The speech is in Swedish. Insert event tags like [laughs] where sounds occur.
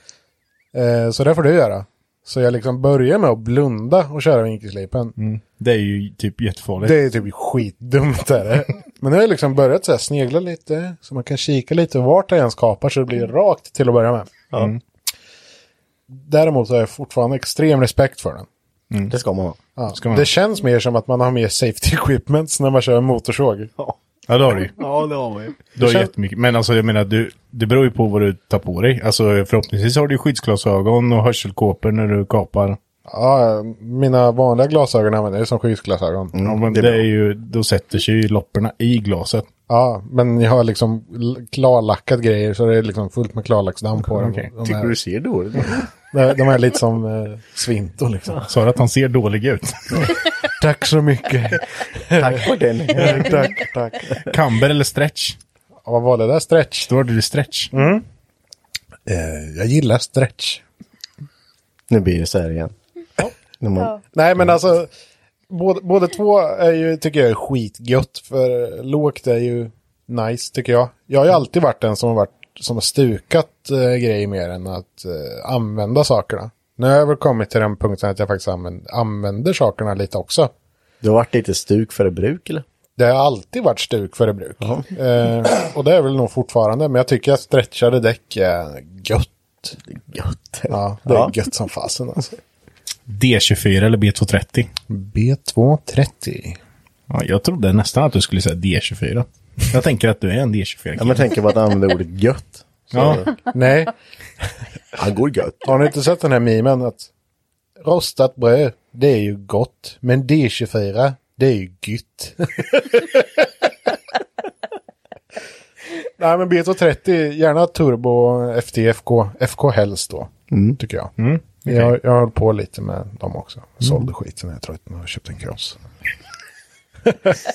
Eh, så det får du göra. Så jag liksom börjar med att blunda och köra vinkelslipen. Det är ju typ jättefarligt. Det är typ skitdumt är det. Men nu har jag liksom börjat så här snegla lite. Så man kan kika lite vart jag ens kapar så det blir rakt till att börja med. Mm. Däremot så har jag fortfarande extrem respekt för den. Det ska man ha. Ja, Ska man- Det känns mer som att man har mer safety equipments när man kör motorsåg. Ja, det har du ju. Ja, det har man ju. Du har känner- jättemycket. Men alltså jag menar, du, det beror ju på vad du tar på dig. Alltså förhoppningsvis har du ju skyddsglasögon och hörselkåpor när du kapar. Ja, mina vanliga glasögon använder jag som skyddsglasögon. Ja, men det, är ju, då sätter sig ju lopporna i glaset. Ja, men jag har liksom l- klarlackat grejer så det är liksom fullt med klarlacksdamm på dem. Okej. De, Tycker är, du ser dåligt ut? de- de är lite som eh, svinton liksom. Sa du att han ser dålig ut? Tack så mycket. [laughs] Tack för den. [laughs] tack, tack. Camber eller stretch? Ja, Vad var det där? Stretch? Då har du stretch. Eh, jag gillar stretch. [laughs] Nu blir det så här igen. När man, Nej, men alltså, både, både två är ju, tycker jag är skitgött. För lågt är ju nice, tycker jag. Jag har ju alltid varit den som har, varit, som har stukat eh, grejer mer än att eh, använda sakerna. Nu har jag väl kommit till den punkten att jag faktiskt använder, använder sakerna lite också. Du har varit lite stuk för bruk eller? Det har alltid varit stuk före bruk. Eh, och det är väl nog fortfarande, men jag tycker att stretchade däck är gött. Gött. Ja, det är Ja. gött som fasen alltså. D24 eller B230? B230. Ja, jag trodde nästan att du skulle säga D24. Jag tänker att du är en D24. Ja, men tänk på att använda ordet gött. ja. Nej, Han går gött. Har ni inte sett den här memen att rostat bröd, det är ju gott, men D24, det är ju gytt. Nej, men B230, gärna turbo FTFK, FK helst då, tycker jag. Jag, jag höll på lite med dem också. Sålde skit sen jag tröttnade och köpte en cross.